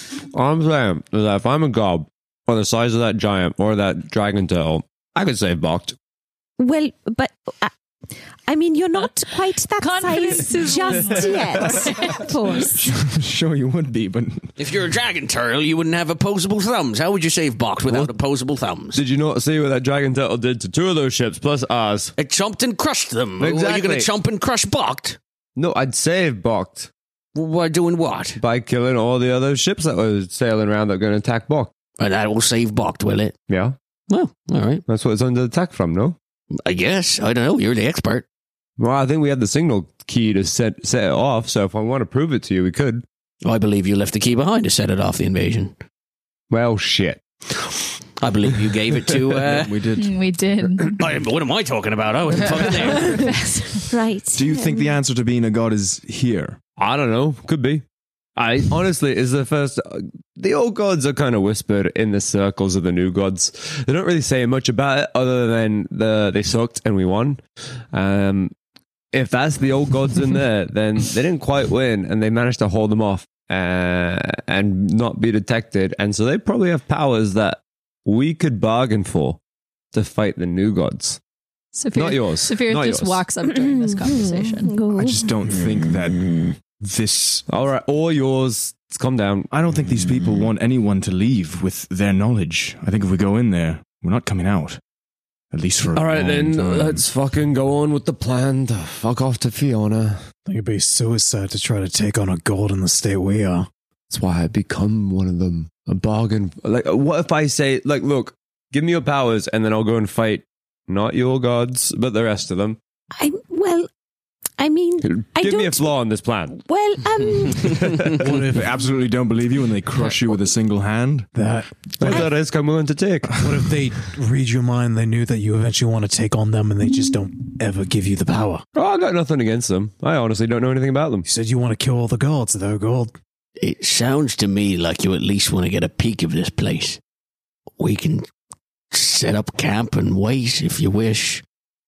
I'm saying is that if I'm a gob or the size of that giant or that dragon tail, I could save Bokt. Well, but uh, I mean, you're not quite that size just yet, of course. sure you would be. But If you're a dragon turtle, you wouldn't have opposable thumbs. How would you save Box without opposable thumbs? Did you not see what that dragon turtle did to two of those ships plus ours? It chomped and crushed them. Are you going to Exactly. chomp and crush Bokt? No, I'd save Bokt By doing what? by killing all the other ships that were sailing around that were going to attack Bokt. And that will save Bokt, will it? Yeah, Well, all right. that's what it's under attack from. No, I guess. I don't know. You're the expert. well, I think we had the signal key to set set it off. So if I want to prove it to you, we could. I believe you left the key behind to set it off the invasion. Well, shit. I believe you gave it to. Uh, we did. Mm, We did. I, what am I talking about? Oh, I wasn't fucking there. Right. Do you think the answer to being a god is here? I don't know. Could be. I honestly is the first. The old gods are kind of whispered in the circles of the new gods. They don't really say much about it, other than the they sucked and we won. Um, if that's the old gods in there, then they didn't quite win, and they managed to hold them off uh, and not be detected. And so they probably have powers that we could bargain for to fight the new gods. Sophia, Not yours. Sophia Not just yours. walks up during this conversation. I just don't think that this. All right, all yours. Calm down. I don't think these people want anyone to leave with their knowledge. I think if we go in there, we're not coming out. At least for a All right, long then time. let's fucking go on with the plan to fuck off to Fiona. think it'd be suicide to try to take on a god in the state we are. That's why I become one of them. A bargain. Like, what if I say, like, look, give me your powers, and then I'll go and fight not your gods, but the rest of them. I well, I mean, Give I me a don't- flaw in this plan. well, um, uh, What if they absolutely don't believe you and they crush you with a single hand? That What that risk I'm willing to take. what if they read your mind? They knew that you eventually want to take on them, and they just don't ever give you the power. Oh, I got nothing against them. I honestly don't know anything about them. You said you want to kill all the gods, though, God. It sounds to me like you at least want to get a peek of this place. We can set up camp and wait if you wish.